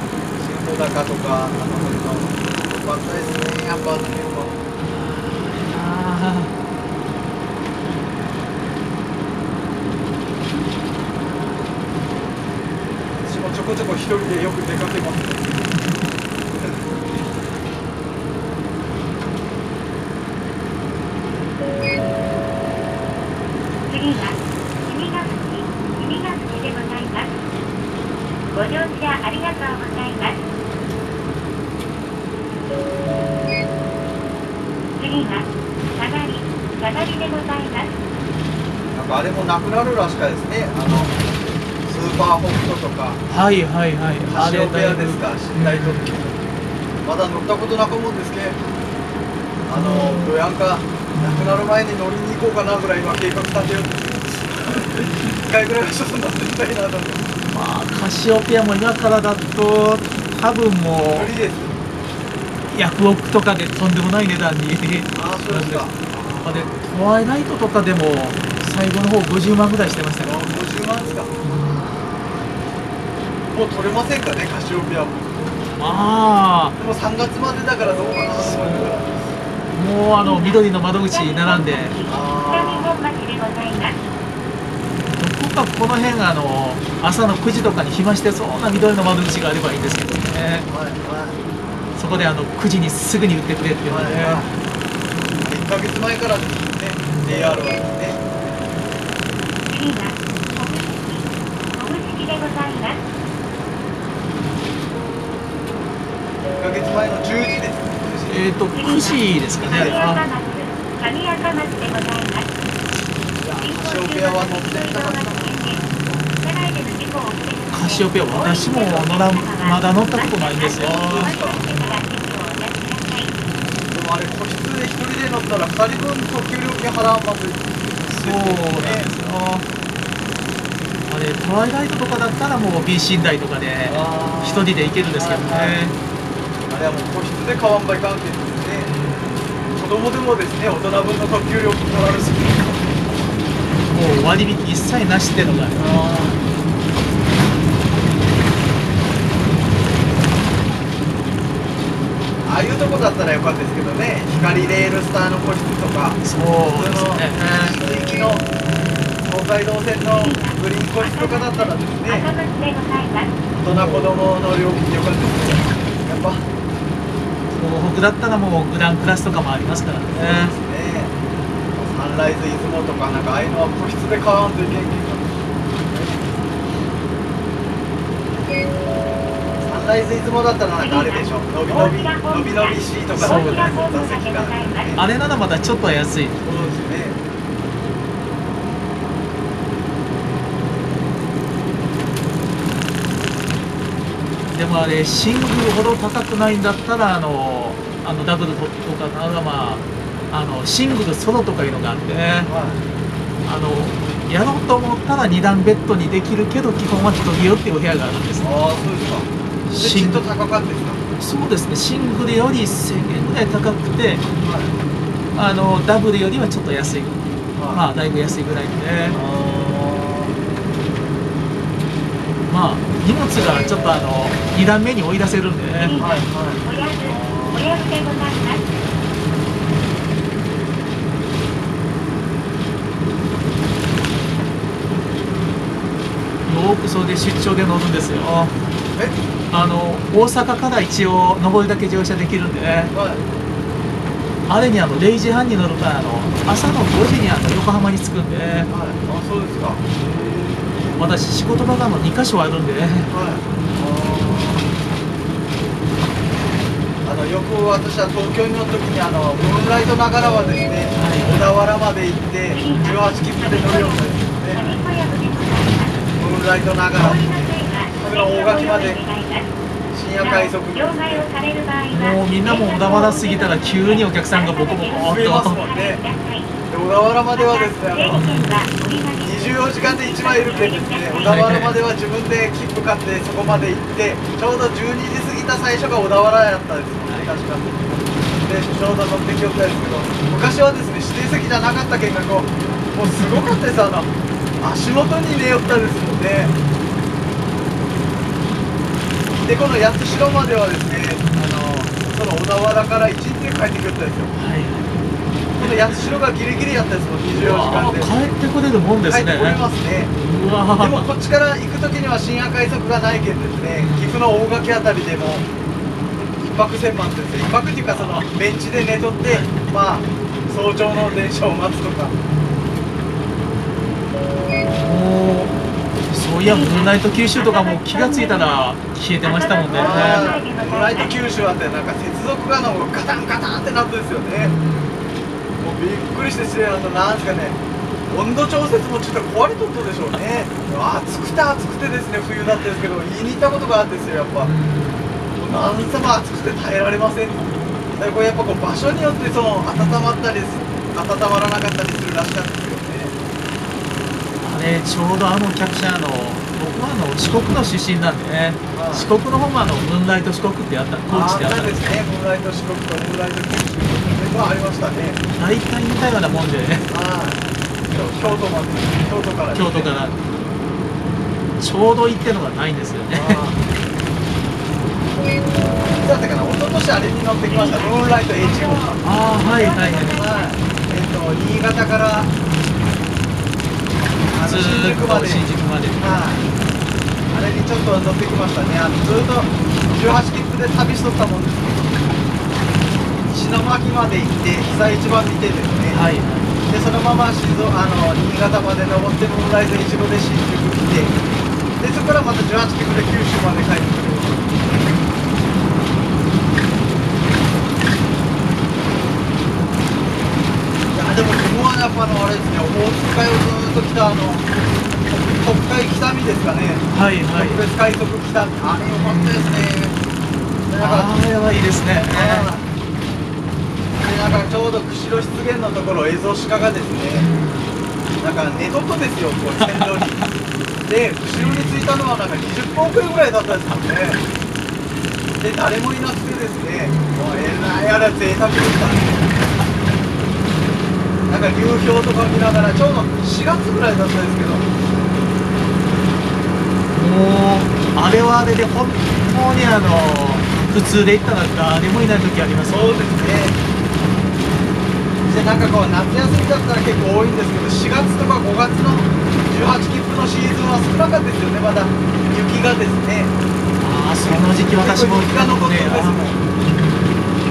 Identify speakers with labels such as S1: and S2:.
S1: 新穂高とかあの辺の私もちょこちょこ一人でよく出かけますもなくなるらしかですねあのスーパーホットとか
S2: ーはいはいはい。
S1: カシオペアですか寝台特急
S2: うん
S1: まだ乗ったことなく思うんですけどあのどやんかなくなる前に乗りに行こうかなぐらい今計画立てよう1回ぐらいはちょっと乗ってみたいなと。
S2: まあカシオペアも今からだと多分も
S1: 無理です。
S2: うヤフオクとかでとんでもない値段に
S1: ああそうですか。
S2: あでトワイライトとかでも最後の方50万ぐらいしてましたよ、
S1: 50万ですか。もう取れませんかねカシオペアも。
S2: まあ。
S1: でも3月までだからどうかな。
S2: もうあの緑の窓口並んで。どこかこの辺あの朝の9時とかに暇してそうな緑の窓口があればいいんですけどね。
S1: はいは
S2: そこであの9時にすぐに売ってくれっていうので、ね
S1: はいはい。1ヶ月前からね JR はですね
S3: でございます
S1: 1ヶ月前の10時です
S2: えっ、と9時ですかね
S3: 神
S2: あ
S3: 赤松神赤松でございます
S1: カシオペアは乗って
S2: カシオペア私も乗らんまだ乗ったことないんですよ。
S1: でもあれ個室で1人で乗ったら2人分特急料金払わんまずい
S2: そうなんですよあれトワイライトとかだったらもう B 寝台とかで一人で行けるんですけどね、
S1: はいあれはもう個室で買わんばいかんけんですね。子供でもですね大人分の特急料金取られるし。
S2: もう割引一切なしっていうのが。
S1: ああいうとこだったらよかったですけどね。光レールスターの個室とか。
S2: そうですね。
S1: 地域の東海道線のグリーン個室とかだったらですね大人子供の料金でよかったですねやっぱ
S2: 東北だったらもうグランクラスとかもあります。からね
S1: そうですねサンライズ出雲とかなんかああいうのは個室で買わんといけんけんサンライズ出雲だったらなんかあれでしょ伸び伸び伸び伸びシートかなんか
S3: 大平ホーム
S1: 座席が
S2: あれならまだちょっと安い。
S1: うですね
S2: でもあれシングルほど高くないんだったらあのあのダブルとかならまああのシングルソロとかいうのがあって
S1: は
S2: あのやろうと思ったら2段ベッドにできるけど基本は1人用っていうお部屋があるんです。
S1: いああそうですか。で
S2: シン
S1: ちょっと高かったですか？
S2: そうですね。シングルより1000円ぐらい高くて
S1: はい。
S2: あのダブルよりはちょっと安い。ま
S1: あ
S2: あだいぶ安いぐらいで
S1: あ
S2: まあ荷物がちょっとあの2段目に追い出せるんで
S3: 次
S2: ね
S3: が
S1: はい。はい。
S2: よくそれで出張で乗るんですよ。
S1: え？
S2: あの大阪から一応上りだけ乗車できるんでね。
S1: はい。
S2: あれにあの0時半に乗るからあの朝の5時にあの横浜に着くんで。
S1: はい。あそうですか
S2: 私仕事場があの2箇所あるんで。
S1: はい。あのよく私は東京に乗るときにあのムーンライトながらはですね、
S2: はい。
S1: 小田原まで行って18切符で乗るようになりますね
S3: 神小籔でござい
S1: ライトながら
S3: その大垣まで
S1: 深夜快速
S2: もうみんなも小田原過ぎたら急にお客さんがボコボコっ
S1: 増えますも
S2: と
S1: んね。で小田原まではですね時間で1枚いる券ですね。小田原までは自分で切符買ってそこまで行ってちょうど12時過ぎた最初が小田原やったんです。よね確か。でちょうど乗ってきよったんですけど昔はですね指定席じゃなかった見学をもうすごかったです。あの足元に寝よったですもんね。でこの八代まではですねあのその小田原から1日で帰ってきよったんですよ。
S2: はい。
S1: の八代がギリギリやったんですもん24時間で。
S2: あ帰ってこれるもんですね。
S1: 帰ってこれますね。でもこっちから行く時には深夜快速がないけんですね。岐阜の大垣あたりでも一泊千万ですよ。一泊っていうかそのベンチで寝とってまあ早朝の電車を待つとか。
S2: そういやムーンライト九州とかも気がついたら消えてましたもんね。
S1: あーフライト九州はってなんか接続がのガタンガタンってなってんですよねびっくりしてしてあのなんですかね。温度調節もちょっと壊れとったでしょうね。暑くて暑くてですね冬だったんですけど言いに行ったことがあってですよやっぱ。何様暑くて耐えられません。だからこれやっぱこう場所によってその温まったりす温まらなかったりするらしかったですよね。
S2: あれちょうどあの客車あの僕はあの四国の出身なんでね。
S1: はい。
S2: 四国の方もあのムーンライト四国ってやった高知で
S1: あったんですすね。ムーンライト四国とムーンライト九州それがありましたね。
S2: 大体似たようなもんでね。
S1: はい。京京都まで京都から。
S2: 京都から。ちょうど行ってのがないんですよね。
S1: だったかな一昨年あれに乗ってきました。ムーンライト H 号
S2: ああはいはいはい。
S1: はい。えっ、と新潟から
S2: ずっと
S1: 宿まで。
S2: 新宿まで。
S1: はい。あれにちょっと乗ってきましたね。あのずっと18切符で旅しとったもんです石巻まで行って被災市場見てですね、
S2: はい。
S1: でそのまま静岡あの新潟まで登ってムーンライト1号で新宿来て。でそこからまた18切符で九州まで帰ってくるいやでも自分はやっぱあのあれですね大塚をずっと来たあの北海北見ですかね。
S2: はいはい。
S1: 特別快速来た。あれよかったですね。でなんか
S2: ああやばいですね。
S1: でなんかちょうど釧路湿原のところエゾシカがですねなんか寝床ですよこう線路にで後ろに着いたのはなんか20分遅れぐらいだったんですよねで誰もいなくてですねもうえらいあれ贅沢でしたねなんか流氷とか見ながらちょうど4月ぐらいだったんですけど
S2: もうあれはあれで本当にあの普通で行ったら誰もいない時あります
S1: そうですね。でなんかこう夏休みだったら結構多いんですけど4月とか5月の18切符のシーズンは少なかったですよねまだ。雪がですね。
S2: ああその時期私も
S1: 雪が残ってるんですもん